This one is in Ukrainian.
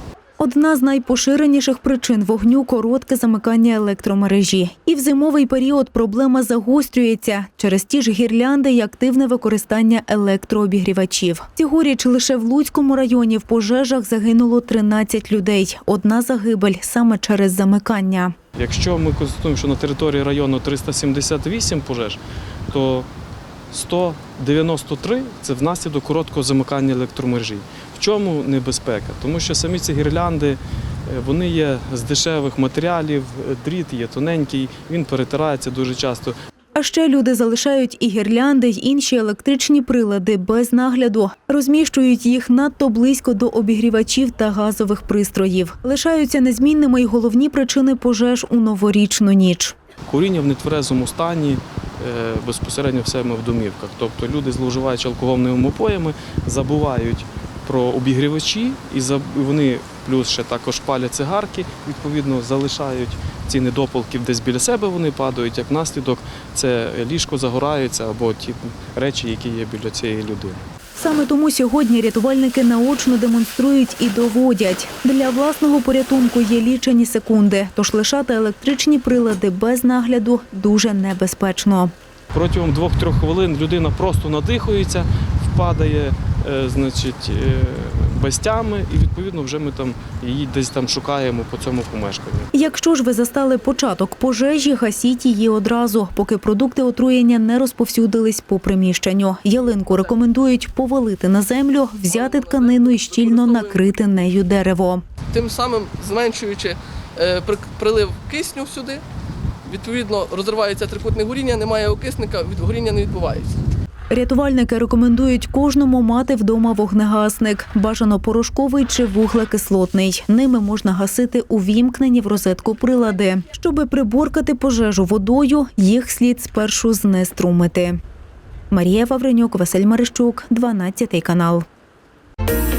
Одна з найпоширеніших причин вогню – коротке замикання електромережі. І в зимовий період проблема загострюється через ті ж гірлянди і активне використання електрообігрівачів. Цьогоріч лише в Луцькому районі в пожежах загинуло 13 людей. Одна загибель саме через замикання. Якщо ми констатуємо, що на території району 378 пожеж, то 193 – це внаслідок короткого замикання електромережі. Чому небезпека? Тому що самі ці гірлянди е, вони є з дешевих матеріалів, е, дріт є тоненький, він перетирається дуже часто. А ще люди залишають і гірлянди, й інші електричні прилади без нагляду. Розміщують їх надто близько до обігрівачів та газових пристроїв. Лишаються незмінними й головні причини пожеж у новорічну ніч. Куріння в нетверезому стані е, безпосередньо в себе в домівках. Тобто люди, зловживаючи алкогольними напоями, забувають про обігрівачі, і вони плюс ще також палять цигарки, відповідно, залишають ці недопалки десь біля себе вони падають. Як наслідок, це ліжко загорається або ті речі, які є біля цієї людини. Саме тому сьогодні рятувальники наочно демонструють і доводять. Для власного порятунку є лічені секунди, тож лишати електричні прилади без нагляду дуже небезпечно. Протягом 2-3 хвилин людина просто надихається, впадає, значить, е, без тями, і відповідно вже ми там її десь там шукаємо по цьому помешканню. Якщо ж ви застали початок пожежі, гасіть її одразу, поки продукти отруєння не розповсюдились по приміщенню. Ялинку рекомендують повалити на землю, взяти тканину і щільно накрити нею дерево. тим самим зменшуючи е, прилив кисню сюди. Відповідно, розривається трикутне горіння, немає окисника, від горіння не відбувається. Рятувальники рекомендують кожному мати вдома вогнегасник, бажано порошковий чи вуглекислотний. Ними можна гасити увімкнені в розетку прилади. Щоби приборкати пожежу водою, їх слід спершу знеструмити. Марія Вавренюк, Василь Марищук, 12 канал.